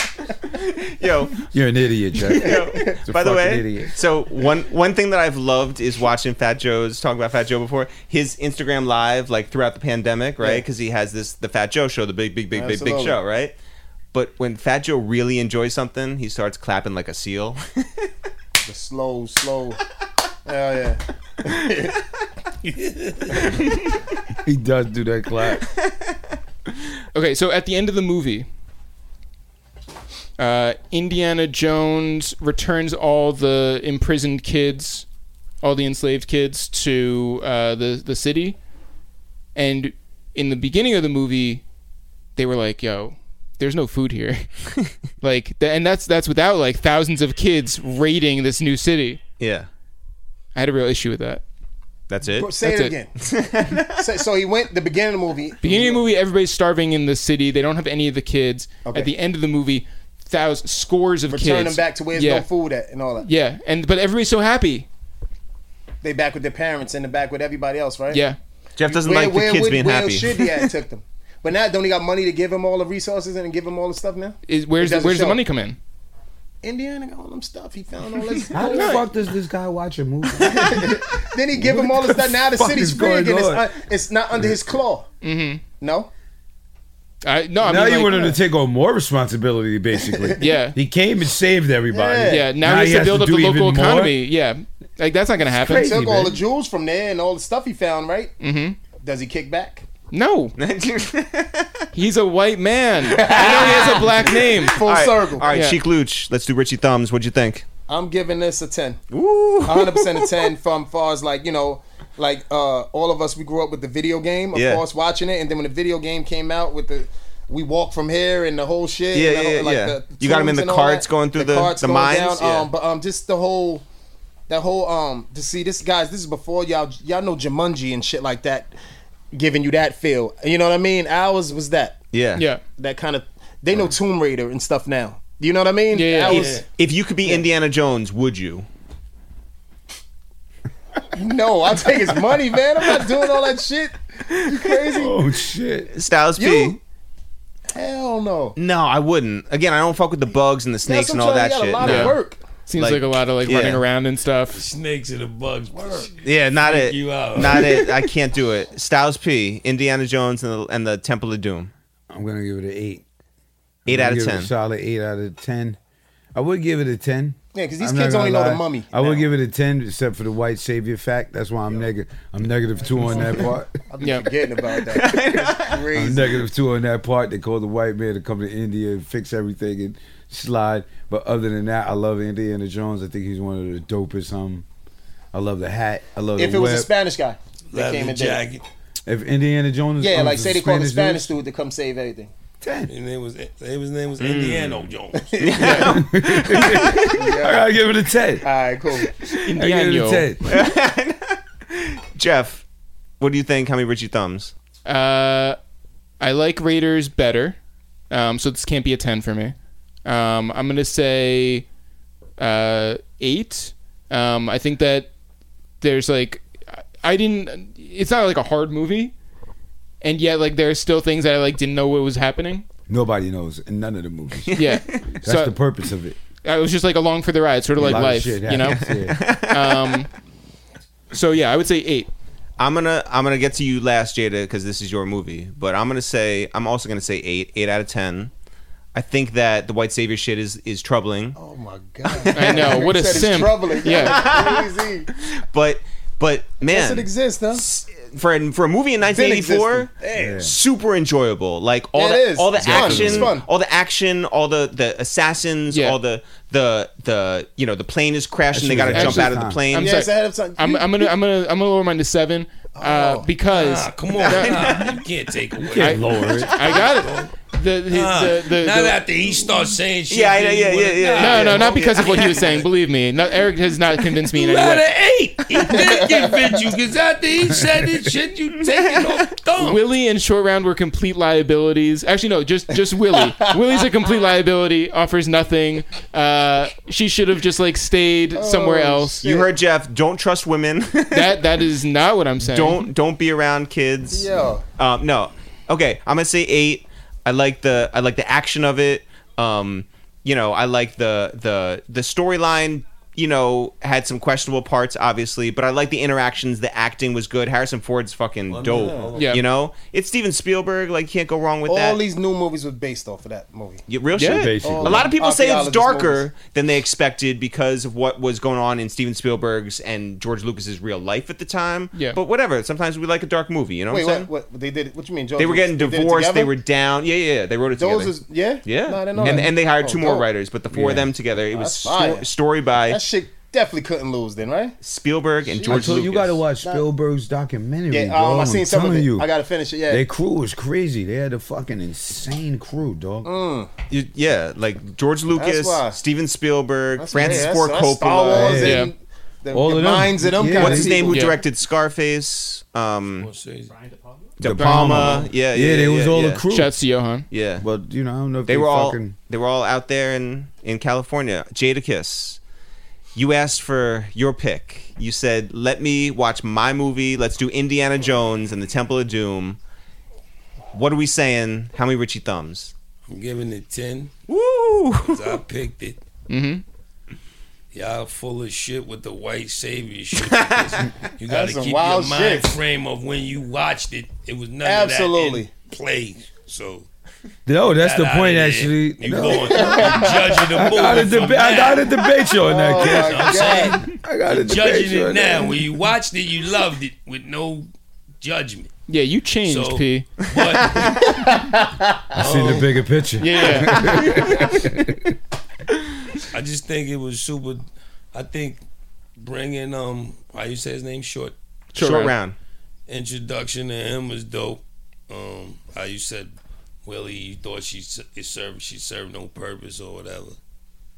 Yo, You're an idiot, Jack. a By the fucking way, idiot. so one one thing that I've loved is watching Fat Joe's talk about Fat Joe before his Instagram live like throughout the pandemic, right? Because he has this the Fat Joe show, the big big big big big Absolutely. show, right? But when Fat Joe really enjoys something, he starts clapping like a seal. The slow, slow. Hell yeah. He does do that clap. Okay, so at the end of the movie, uh, Indiana Jones returns all the imprisoned kids, all the enslaved kids to uh, the the city, and in the beginning of the movie, they were like, "Yo, there's no food here," like, th- and that's that's without like thousands of kids raiding this new city. yeah, I had a real issue with that. that's it. Bro, Say That's it again. so, so he went the beginning of the movie. Beginning of the movie, everybody's starving in the city. They don't have any of the kids. Okay. At the end of the movie, thousands, scores of kids Return them back to where's yeah. no food at and all that. Yeah, and but everybody's so happy. They back with their parents and they back with everybody else, right? Yeah, Jeff doesn't like the where, kids would- being where happy. should he have took them? But now don't he got money to give him all the resources and give him all the stuff now? is where's It the, doesn't where's the show. money come in? Indiana got all them stuff. He found all this. How the fuck does this guy watch a movie? then he give him all this stuff. Now the fuck city's is free going again. It's, on? un, it's not under his claw. Mm-hmm. No. I, no, I now mean, you like, want him to take on more responsibility, basically. Yeah. He came and saved everybody. Yeah. yeah. Now, he has to build up do the even local more? economy. Yeah, like that's not gonna happen. crazy. Took all man. the jewels from there and all the stuff he found. Right. Mm-hmm. Does he kick back? No, he's a white man. I know he has a black name. Full all right, circle. all right, Yeah. Chic Luch, let's do Richie Thumbs. What'd you think? I'm giving this a ten. Woo! 100% of 10 from far as like you know like uh all of us we grew up with the video game of Yeah. course watching it and then when the video game came out with the we walk from here and the whole shit Yeah, and the yeah, whole- yeah. You got 'em in tunes the and all carts that, going through the- carts the going mines, yeah. um, but um just the whole That whole um to see this guys, this is before y'all y'all know Jumanji and shit like that, giving you that feel. You know what I mean? Ours was that Yeah. Yeah. that kind of they know Tomb Raider and stuff now. You know what I mean? Yeah, Ours- yeah. If you could be Indiana Jones, would you? No, I'll take his money, man. I'm not doing all that shit. You crazy? Oh shit! Styles You? P. Hell no. No, I wouldn't. Again, I don't fuck with the bugs and the snakes That's and what all I'm that telling shit. you, you got No. A lot of work. Seems Like, like, a lot of like yeah. running around and stuff. Snakes and the bugs. Yeah, not it. you out. Not it. I can't do it. Styles P, Indiana Jones, and the, and the Temple of Doom. I'm gonna give it an eight. Eight I'm out of gonna give it ten. A solid eight out of ten. I would give it a ten. Yeah, 'cause these I'm not kids gonna only know the lie. mummy I would now. give it a ten, except for the white savior fact. That's why I'm negative. I'm negative two on that part. Yeah. Forgetting about that. That's I'm crazy. negative two on that part. They called the white man to come to India and fix everything and slide. But other than that, I love Indiana Jones. I think he's one of the dopest. Um, I love the hat. I love If the it was a whip. Spanish guy that came Leather and did it. jacket. if Indiana Jones, Yeah, um, like was say they called the dude, Spanish dude to come save everything. ten. And it was it was name was Indiana Jones. I gotta give it a ten. All right, cool. I give it a Indiana. ten. Jeff, what do you think? How many Richie Thumbs? Uh, I like Raiders better, um, so this can't be a ten for me. Um, I'm gonna say uh, eight. Um, I think that there's like I- I didn't. It's not like a hard movie, and yet like there are still things that I like didn't know what was happening. Nobody knows in none of the movies. Yeah, That's so the purpose of it. I was just like along for the ride, sort of like A lot of life, shit you know. happens, yeah. um, so yeah, I would say eight. I'm gonna I'm gonna get to you last, Jada, because this is your movie. But I'm gonna say I'm also gonna say eight, eight out of ten. I think that the white savior shit is is troubling, Oh my god. I know what a Said it's sim. troubling. Yeah, That's crazy. but but man, Doesn't exist, huh? for a, for a movie in Didn't exist. 1984, Damn. super enjoyable. Like all Yeah, it the is. all the It's fun. action, It's fun. all the action, all the the assassins, Yeah. all the the the you know the plane is crashing. They got to Actually, jump out of the time. plane. I'm Yeah, sorry. it's ahead of time. I'm, I'm gonna I'm gonna I'm gonna lower mine to seven uh, Oh. because Nah, come on, nah, you can't take away. I, I got it. The, the, Nah, Ah, the, the, not the- after he starts saying shit. Yeah, then yeah, you wanna- yeah, yeah, yeah. no, no, Nah, not because of what he was saying. Believe me, no, Eric has not convinced me in You any out way. of eight. He did convince you because after he said it, shit, you taking off thumb. Willie and Short Round were complete liabilities. Actually, no, just just Willie. Willie's a complete liability. Offers nothing. Uh, she should have just like stayed Oh, somewhere else. You heard Jeff. Don't trust women. That that is not what I'm saying. don't don't be around kids. Yo. Um, no. Okay, I'm gonna say eight. I like the I like the action of it. Um, you know, I like the the the storyline. You know, had some questionable parts, obviously, but I like the interactions. The acting was good. Harrison Ford's fucking dope. Yeah. You know, it's Steven Spielberg. Like, can't go wrong with All that. these new movies were based off of that movie. Yeah, real Yeah. shit. Basically. A lot of people say it's Archaeologist darker movies. than they expected because of what was going on in Steven Spielberg's and George Lucas's real life at the time. Yeah. But whatever. Sometimes we like a dark movie. You know Wait, what I'm saying? what, what? They did? What you mean? George They were getting did it divorced. They together? were down. Yeah, yeah, yeah. They wrote it Those together. is yeah. yeah, No, I didn't know and that. and they hired Oh, two more dope. writers, but the four of them together, it was That's fire. sto- story by That shit definitely couldn't lose then, right? Spielberg and I George told Lucas. you, you gotta watch Spielberg's documentary. Yeah, dog. um, I seen I'm some of telling it. you. I gotta finish it. Yeah, Their crew was crazy. They had a fucking insane crew, dog. Mm. You- yeah, like George Lucas, why. Steven Spielberg, That's- Francis yeah, that's- Ford that's Coppola. Star Wars Yeah. and the, All the of them. minds of them. Yeah. kind What's of his name? Who Yeah. directed Scarface? Um, De De Palma. Palma. Yeah, yeah, Yeah, they was all yeah. the crew. Shouts to Johan. Yeah, But you know, I don't know if they were all fucking. they were all out there in in California. Jadakiss, you asked for your pick. You said, "Let me watch my movie. Let's do Indiana Jones and the Temple of Doom." What are we saying? How many Richie thumbs? I'm giving it ten. Woo! 'cause I picked it. hmm Y'all full of shit with the white savior shit. because You gotta That's some keep your wild mind shit. frame of when you watched it. It was none of Absolutely. that in play. So No, that's the that outta point. there. Actually, you no. going you judging the movie? I gotta from deba- I now. gotta debate you on Oh that, kid. my god! I gotta debate judging you it on now. that. When you watched it, you loved it with no judgment. Yeah, you changed, So- P. But I seen the bigger picture. Yeah, yeah. I just think it was super. I think bringing um, how you say his name, short Short, round. round. introduction to him was dope. Um, how you said Willie, you thought she s- it served she served no purpose or whatever.